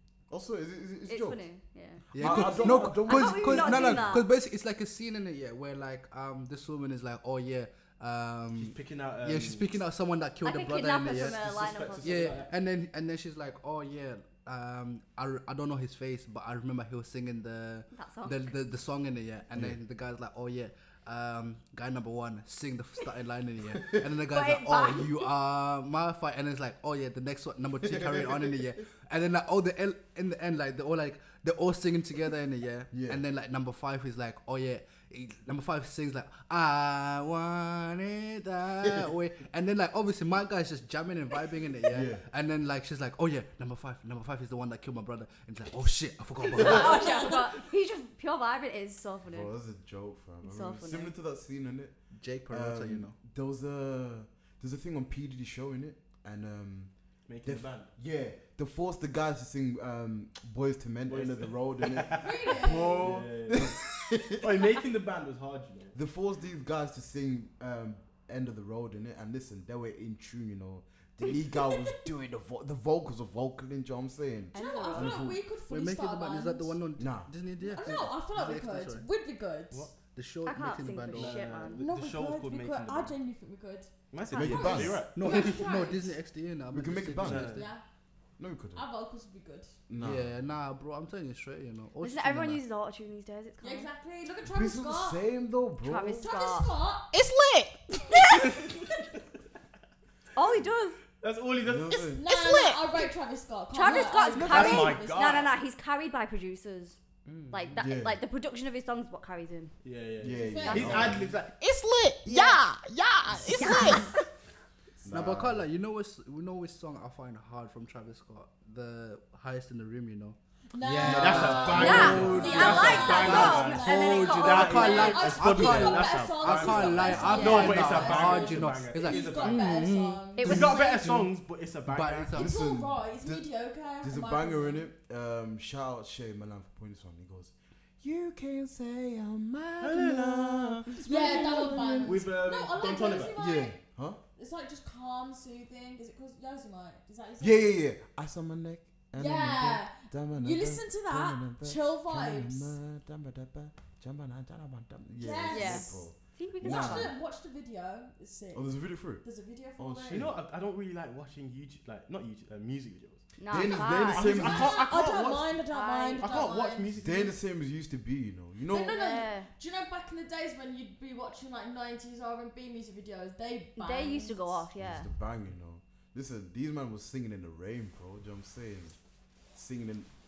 Also, is it, is it, It's, it's jokes? funny, yeah. Yeah, I- I 'cause- don't- no, I don't- I because thought we were no, not no, doing that. because basically it's like a scene in it, yeah, where like um this woman is like, oh yeah, She's um picking out. Um, yeah, she's speaking out someone that killed Like a a brother in kidnapper it, from yeah, a lineup disrespect or to something. yeah, like that. and then and then she's like, oh yeah, um I, re- I don't know his face, but I remember he was singing the That song. the, the, the song in it, yeah, and then the guy's like, oh yeah. Um, guy number one sing the starting line in here, and then the guy's But like, it "Oh, bangs. you are my fight," and it's like, "Oh yeah, the next one, number two, carry it on in the year," and then like, oh, the el- in the end, like they're all like they're all singing together in the year, Yeah. and then like number five is like, "Oh yeah," he- number five sings like, "I want it that way," and then like obviously my guy's just jamming and vibing in it, yeah? Yeah. and then like she's like, "Oh yeah, number five, number five is the one that killed my brother," and it's like, "Oh shit, I forgot about that." oh, shit, I forgot. He's just pure vibrant. It is so funny. Bro, that's a joke, fam. I It's remember- so funny. Similar to that scene in it. Jake Peralta, you um, know. There was a there's a thing on P Diddy show in it, and um, Making the Def- band. yeah, they forced the guys to sing um, "Boys to Men" Boys end of to- the road, and it, Really? bro. Oi, making the band was hard, you know. They forced these guys to sing um, "End of the Road" in it, and listen, they were in tune, you know. The lead guy was doing the vo- the vocals were vocaling. Do you know what I'm saying? Do you know what? I feel like we could We're fully making the start a band. Is that the one on Nah. Disney? Yeah. No, I feel like we Disney Extra, could. sorry. We'd be good. What? The show I can't making the sing band. for on- shit, man. The, No, the we show was could. called We Making could. the I Band. genuinely think we could. Man said Making Make it the band. Band, you're right. No, Yeah, no, right. Disney XD. Nah, We can make a band. Nah. Yeah, No, we couldn't. our vocals would be good. Nah. Yeah, nah, bro. I'm telling you straight, you know. All Listen, she's doing everyone that- uses auto tune these days. It's Yeah, kind exactly. Look at But Travis it's not Scott. the same though, bro. Travis Travis Scott. Scott. It's lit. All he does. That's all he You know does. what I'm saying? No, It's no, lit. I rate Travis Scott. Can't Travis lie. Scott's I love carried. Oh my Travis God. No, no, no. He's carried by producers. Mm. Like that. Yeah. Like the production of his songs is what carries him. Yeah, yeah. Yeah, yeah. Fair. His Oh. ad libs like. It's lit. Yeah. Yeah. It's lit. Nah, but Carla, you know what's you know which song I find hard from Travis Scott? The highest in the room, you know. Nah. Yeah, That's a Uh, banger. Yeah, dude. see, I That's a like that banger. song. And then it Told you got that. I can't overplayed. lie. It's I can't got lie. better That's a songs, I Oh, it's can't got lie. better I songs. No, can't but it's lie. a banger. Hard, It's you a know. banger. It's like He's got better Mm-hmm. songs. It It's was got really better songs, but it's a But banger. it's a- It's all Listen, right. It's there's- mediocre. There's a Come on. banger in it. Um, shout out Shay Milan for pointing this one. He goes, "You can say I'm mad Yeah, that one bang. With um, no, I like Don Toliver. Rosie Yeah, Mike. huh? It's like just calm, soothing. Is it called Yosemite? Is that his Yeah, yeah, yeah. I saw my neck. and I'm a Yeah. bit dumb and You I'm listen to dumb that, and I'm bad. Chill vibes. Dumb and I'm bad, dumb and I'm bad, dumb and I'm bad, dumb and I'm bad. Yeah, Yes. it's Yes. simple. See, we can Nah. Watch tell. the, watch the video. It's sick. Oh, there's a video for it. There's a video Oh, for it. shit. You know, I, I don't really like watching YouTube, like not YouTube, uh, music videos. Nah, They're in the- fuck. they're in the I, Same just- I as- can't, I I can't don't watch. mind. I don't I- mind. I can't don't watch mind. music. They're the videos. same as used to be, you know. You know, No, no, no. Yeah. Do you know back in the days when you'd be watching like 90s R&B music videos, they banged. They used to go off, yeah. used to bang, you know. Listen, these man was singing in the rain, bro. Do you know what I'm saying? Singing in